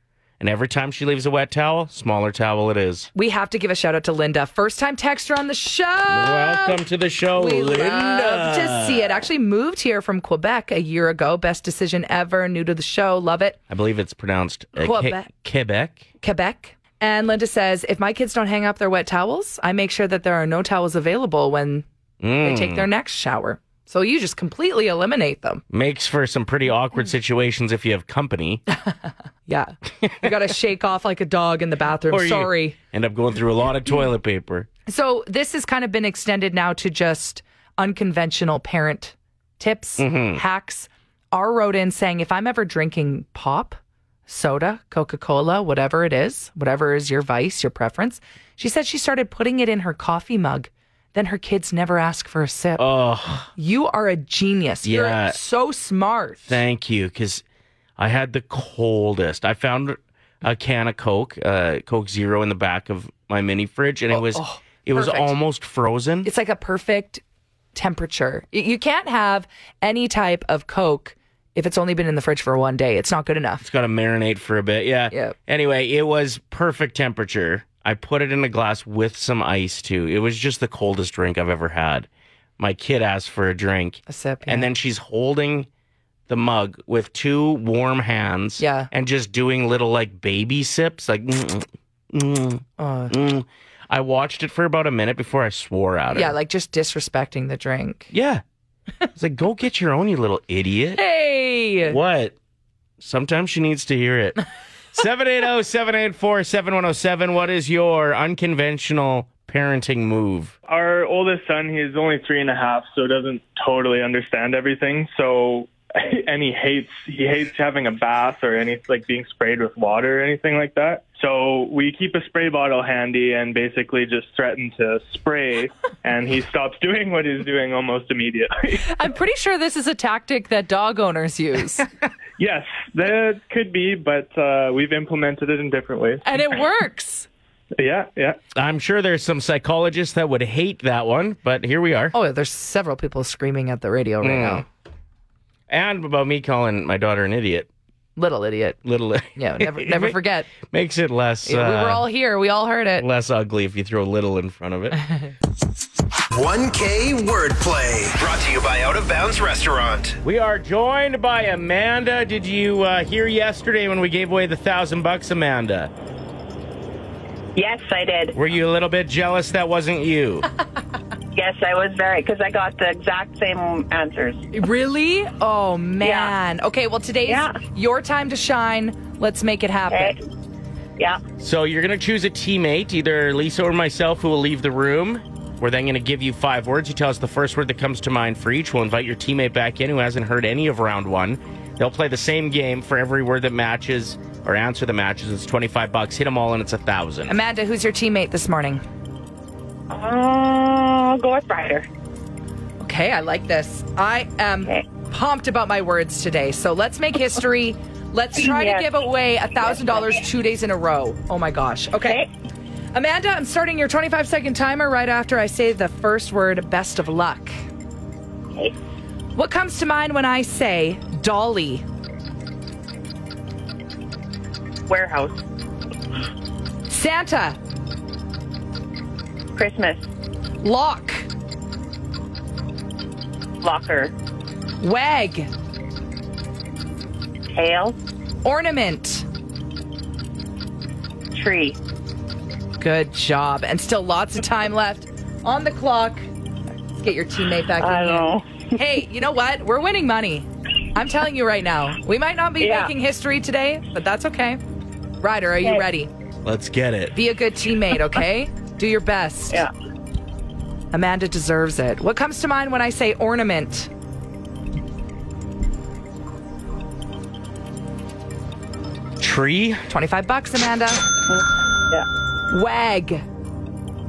and every time she leaves a wet towel, smaller towel it is. We have to give a shout out to Linda, first time texter on the show. Welcome to the show, We Linda. love to see it. Actually, moved here from Quebec a year ago. Best decision ever. New to the show. Love it. I believe it's pronounced uh, Ke- Quebec. Quebec. Quebec. And Linda says, if my kids don't hang up their wet towels, I make sure that there are no towels available when Mm. they take their next shower. So you just completely eliminate them. Makes for some pretty awkward situations if you have company. Yeah. you got to shake off like a dog in the bathroom. you Sorry. end up going through a lot of toilet paper. So this has kind of been extended now to just unconventional parent tips, Mm-hmm. hacks. R wrote in saying, if I'm ever drinking pop, soda, Coca Cola, whatever it is, whatever is your vice, your preference, she said she started putting it in her coffee mug. Then her kids never ask for a sip. Oh, you are a genius. Yeah. You're so smart. thank you. Because I had the coldest. I found a can of Coke, uh, Coke Zero, in the back of my mini fridge, and it was it was Oh, perfect. almost frozen. it's like a perfect temperature. Y- You can't have any type of Coke if it's only been in the fridge for one day. It's not good enough. It's got to marinate for a bit. Yeah. Yep. Anyway, it was perfect temperature. I put it in a glass with some ice too. It was just the coldest drink I've ever had. My kid asked for a drink, A sip. and yeah. then she's holding the mug with two warm hands. Yeah. And just doing little like baby sips, like. mm, mm, Oh. mm. I watched it for about a minute before I swore at her. Yeah, like just disrespecting the drink. yeah. It's like go get your own, you little idiot. Hey! What? Sometimes she needs to hear it. oh, 780 784 7107. What is your unconventional parenting move? our oldest son he's only three and a half so doesn't totally understand everything so and he hates he hates having a bath or any like being sprayed with water or anything like that so we keep a spray bottle handy and basically just threaten to spray and he stops doing what he's doing almost immediately I'm pretty sure this is a tactic that dog owners use. yes that could be but uh, we've implemented it in different ways and it works. yeah yeah I'm sure there's some psychologists that would hate that one, but here we are. Oh, there's several people screaming at the radio right Mm. now. And about me calling my daughter an idiot. Little idiot. Little Yeah, never never forget. Makes it less We were uh, all here. We all heard it. less ugly if you throw little in front of it. 1K Wordplay. Brought to you by Out of Bounds Restaurant. We are joined by Amanda. Did you uh, hear yesterday when we gave away the thousand bucks, Amanda? Yes, I did. Were you a little bit jealous that wasn't you? Yes, I was very, because I got the exact same answers. Really? Oh man. Okay, well today's Yeah. your time to shine. Let's make it happen. Okay. Yeah. So you're gonna choose a teammate, either Lisa or myself, who will leave the room. We're then gonna give you five words. You tell us the first word that comes to mind for each. We'll invite your teammate back in who hasn't heard any of round one. They'll play the same game for every word that matches or answer the matches. It's twenty five bucks. Hit them all, and it's a thousand. Amanda, who's your teammate this morning? Uh, I'll Uh, go with Ryder. Okay, I like this. I am Okay. pumped about my words today. So let's make history. Let's try Yes. to give away a thousand dollars two days in a row. Oh my gosh. Okay. Okay. Amanda, I'm starting your 25 second timer right after I say the first word. Best of luck. Okay. What comes to mind when I say Dolly? Warehouse. Santa, Christmas. lock, Locker. wag, Tail. ornament. Tree. Good job. And still lots of time left on the clock. Let's get your teammate back in I here. know. hey, you know what? We're winning money. I'm telling you right now. We might not be Yeah. making history today, but that's okay. Ryder, are you Okay. ready? Let's get it. Be a good teammate, okay? Do your best. Yeah. Amanda deserves it. What comes to mind when I say ornament? Tree, 25 bucks, Amanda. Yeah. Wag,